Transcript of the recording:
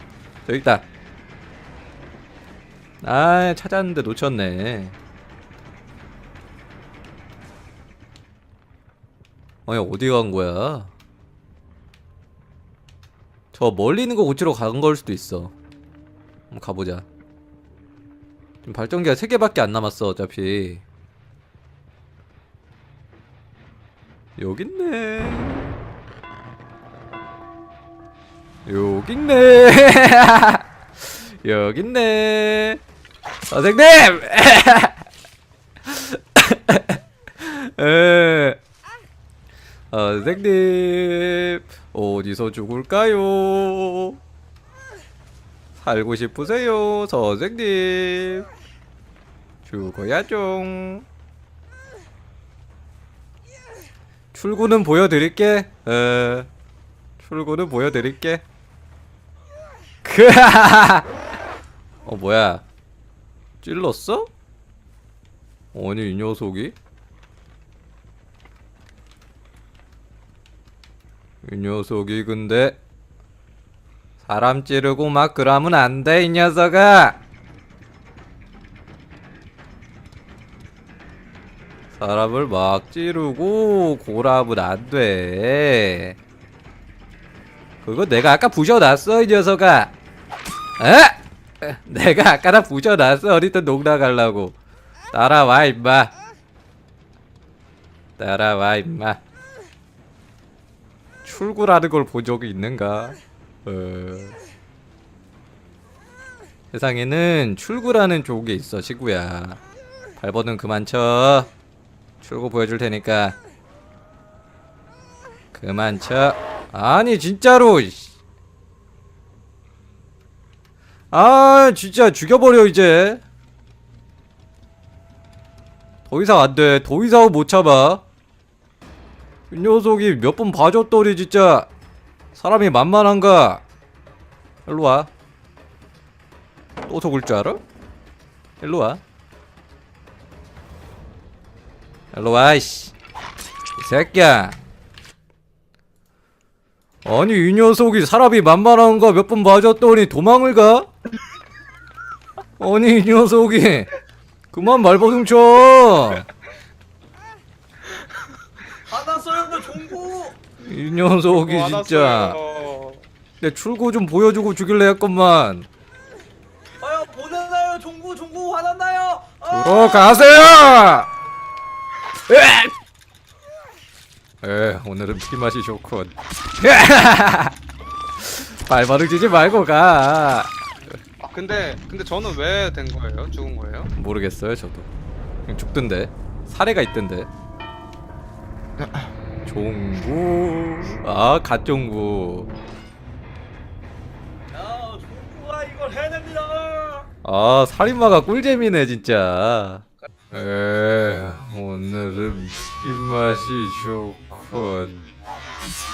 저기 있다. 아 찾았는데 놓쳤네. 아니 어디 간 거야 저 멀리 있는 거 고치러 간 걸 수도 있어. 한번 가보자. 지금 발전기가 3개밖에 안 남았어 어차피. 있네. 여기 있네. 선생님! 에 선생님 어디서 죽을까요? 살고 싶으세요, 선생님? 죽어야죠. 출구는 보여드릴게. 에, 출구는 보여드릴게. 어 뭐야? 찔렀어? 아니 이 녀석이? 이 녀석이 근데 사람 찌르고 막 그러면 안 돼 이 녀석아. 사람을 막 찌르고 고라면 안돼. 그거 내가 아까 부셔놨어 이 녀석아. 에? 내가 아까 다 부셔놨어 어디든 농나 가려고. 따라와 임마. 따라와 임마 출구라는 걸 본 적이 있는가? 어... 세상에는 출구라는 쪽이 있어 시구야. 발버둥 그만 쳐. 출구 보여줄 테니까. 그만 쳐. 아니 진짜로. 아 진짜 죽여버려 이제. 더 이상 안 돼. 더 이상은 못 참아 이 녀석이 몇 번 봐줬더니 진짜 사람이 만만한가 일로와 또 속을 줄 알아? 일로와 일로와 이씨 이 새끼야 아니 이 녀석이 사람이 만만한가 몇번 봐줬더니 도망을 가? 아니 이 녀석이 그만 말버둥 쳐! 화났어요 너 종구 이 녀석이 진짜. 내 출구 좀 보여주고 죽일래 했건만. 아유 보내나요? 종구 종구 화났나요? 아! 들어가세요! 에! 오늘은 피맛이 좋군. 치지 말고 가. 아 근데 근데 저는 왜 된 거예요? 죽은 거예요? 모르겠어요 저도. 그냥 죽던데. 사례가 있던데 종구. 아 갓종구. 야 종구가 이걸 해냅니다. 아 살인마가 꿀잼이네 진짜. 에 오늘은 입맛이 좋군